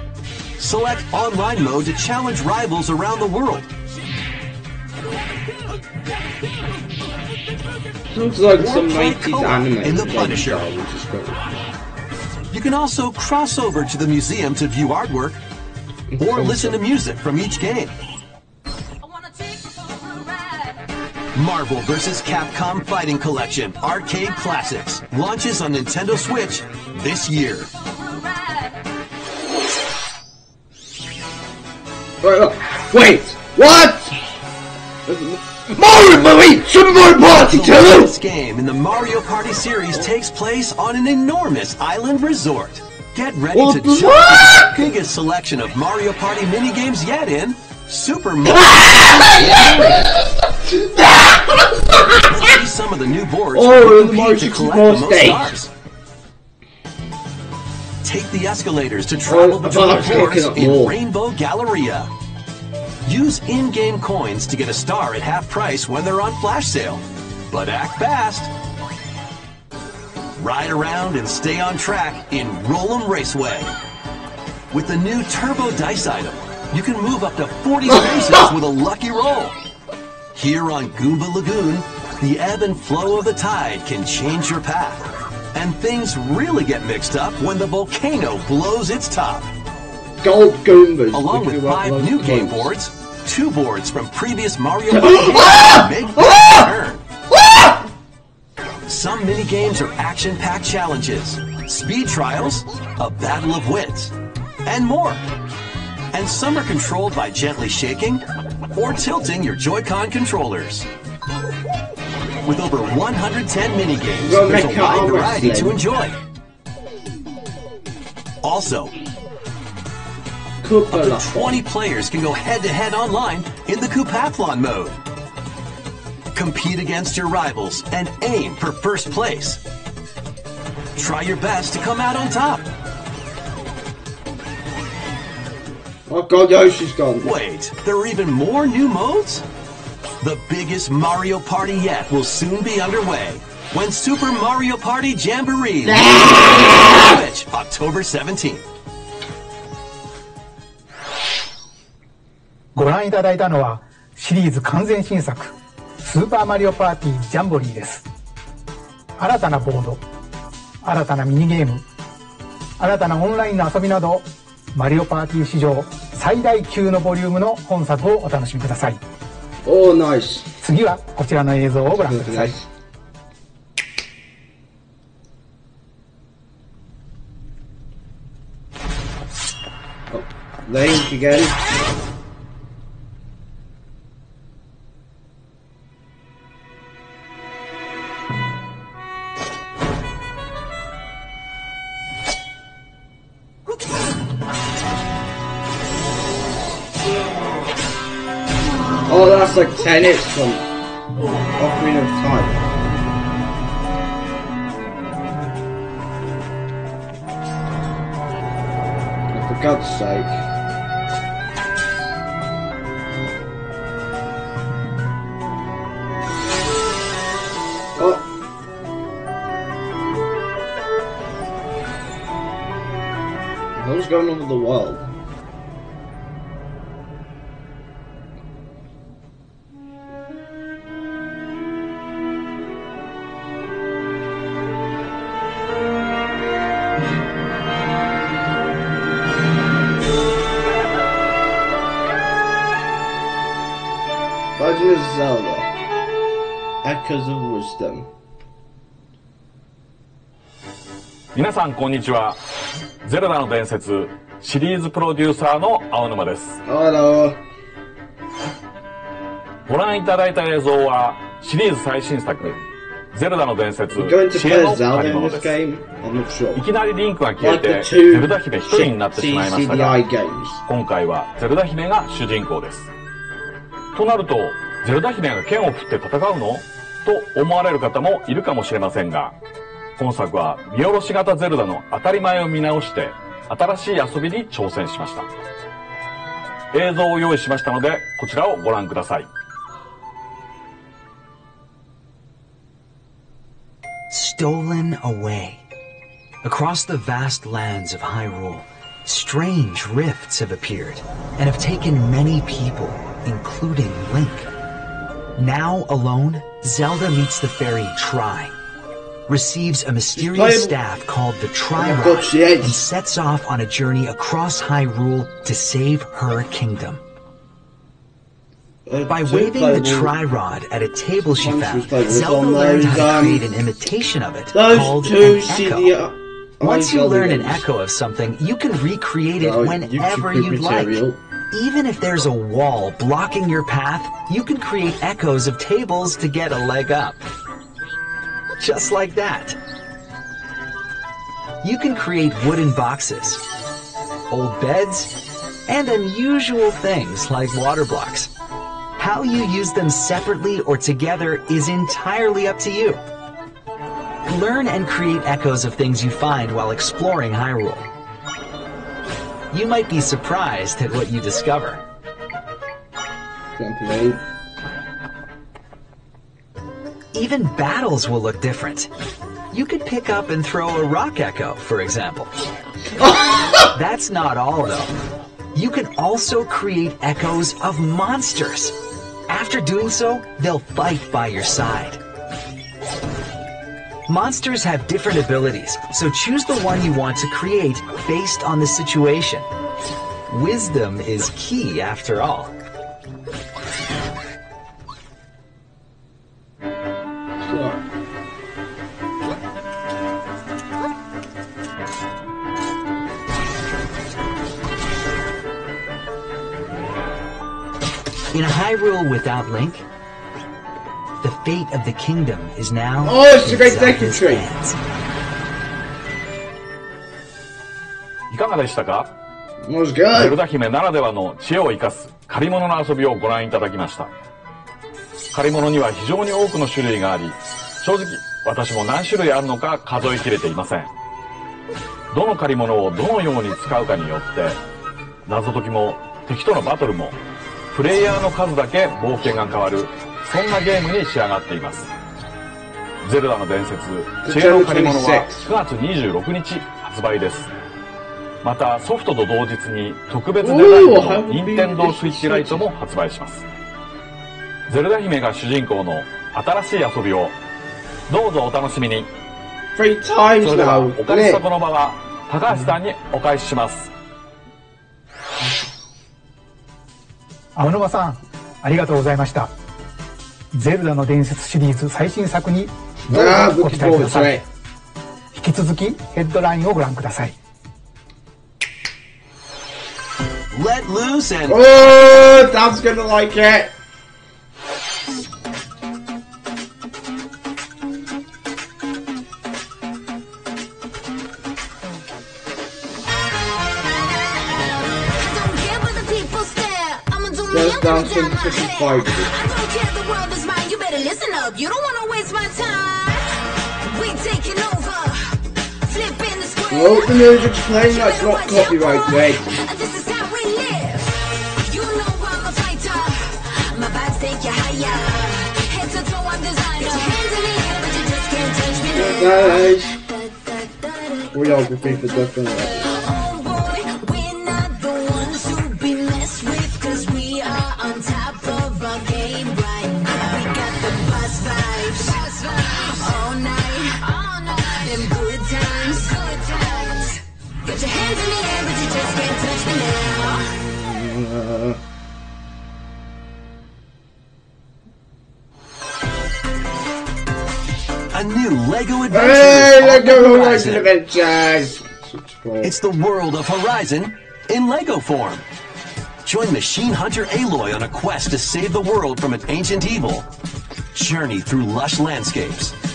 Select online mode to challenge rivals around the world. looks like some play 90s co-op anime. in the Punisher. style, which is great. You can also cross over to the museum to view artwork or listen to music from each game. Marvel vs. Capcom Fighting Collection Arcade Classics launches on Nintendo Switch this year. Wait, what? Mario Movie Super Mario Party The 2! latest game in the Mario Party series takes place on an enormous island resort. Get ready What to jump the biggest selection of Mario Party minigames yet in Super Mario. See some of the new boards Oh, the Mario to collect the most stars. Take the escalators to travel between floors in. Rainbow Galleria. Use in-game coins to get a star at half price when they're on flash sale. But act fast. Ride around and stay on track in Roll'em Raceway. With the new Turbo Dice item, you can move up to 40 spaces with a lucky roll. Here on Goomba Lagoon, the ebb and flow of the tide can change your path. And things really get mixed up when the volcano blows its top. Gold Goombas. Along with five new game boards, two boards from previous Mario games make their return. Some mini games are action-packed challenges, speed trials, a battle of wits, and more. and some are controlled by gently shaking or tilting your Joy-Con controllers. With over 110 minigames, there's a wide variety to enjoy. Also, up to 20 players can go head-to-head online in the Koopathlon mode. Compete against your rivals and aim for first place. Try your best to come out on top. Oh god, Yoshi's gone. Wait, there are even more new modes? The biggest Mario Party yet will soon be underway when Super Mario Party Jamboree Switch October 17th. ご覧いただいたのはシリーズ完全新作スーパーマリオパーティージャンボリーです。新たなボード新たなミニゲーム新たなオンラインの遊びなどマリオパーティー史上最大級のボリュームの本作をお楽しみください次はこちらの映像をご覧ください。ナイス。10 hits from Ocarina of Time. For God's sake. What's going on with the world? Echoes of Wisdom. 皆さんこんにちはゼルダの伝説シリーズプロデューサーの青沼です Hello. ご覧いただいた映像はシリーズ最新作ゼルダの伝説 We're going to 知恵 play の借り物ですいきなりリンクが消えてゼルダ姫一人になってしまいましたが今回はゼルダ姫が主人公ですとなるとゼルダ姫が剣を振って戦うのと思われる方もいるかもしれませんが今作は見下ろし型ゼルダの当たり前を見直して新しい遊びに挑戦しました映像を用意しましたのでこちらをご覧ください Stolen away. Across the vast lands of Hyrule, strange rifts have appeared and have taken many people, including Link. Now alone, Zelda meets the fairy Tri, receives a mysterious staff called the Tri Rod, God, she is. and sets off on a journey across Hyrule to save her kingdom. Uh, By waving the Tri Rod at a table she found, was playable. It's Zelda learned how to create an imitation of it called an echo. Once you learn an echo of something, you can recreate it Oh, whenever you'd like. Even if there's a wall blocking your path, you can create echoes of tables to get a leg up. Just like that. You can create wooden boxes, old beds, and unusual things like water blocks. How you use them separately or together is entirely up to you. Learn and create echoes of things you find while exploring Hyrule. You might be surprised at what you discover. Even battles will look different. You could pick up and throw a rock echo, for example. That's not all, though. You can also create echoes of monsters. After doing so, they'll fight by your side. Monsters have different abilities, so choose the one you want to create based on the situation. Wisdom is key, after all. In Hyrule without Link, the fate of the kingdom is now Oh, great Zelda's secretary. hands. いかがでしたか？ゼル.ダ姫ならではの知恵を生かす借り物の遊びをご覧いただきました。借り物には非常に多くの種類があり、正直私も何種類あるのか数えきれていません。どの借り物をどのように使うかによって、謎解きも敵とのバトルも、プレイヤーの数だけ冒険が変わる、そんなゲームに仕上がっています。ゼルダの伝説、知恵の借り物は9月26日発売です。またソフトと同日に特別デザインの任天堂スイッチライトも発売します。ゼルダ姫が主人公の新しい遊びをどうぞお楽しみに。それではお借り isn't した?この場は高橋さんにお返しします。青沼さん、ありがとうございました。ゼルダの伝説シリーズ最新作にどうぞご期待ください。引き続きヘッドラインをご覧ください。That's gonna be fucking fight. Up. You don't wanna waste my time. We taking over. Flipping the. Oh, the music's playing. That's not copyrighted. This is how we live. You know I'm a fighter. My vibes take you higher. Head to toe, I'm designer. Get your hands in the air, but you just can't touch me choreography for definitely. Uh, a new Lego adventure. hey, on let the go Horizon horizon. Adventures. It's the world of Horizon in Lego form. Join Machine Hunter Aloy on a quest to save the world from an ancient evil. Journey through lush landscapes.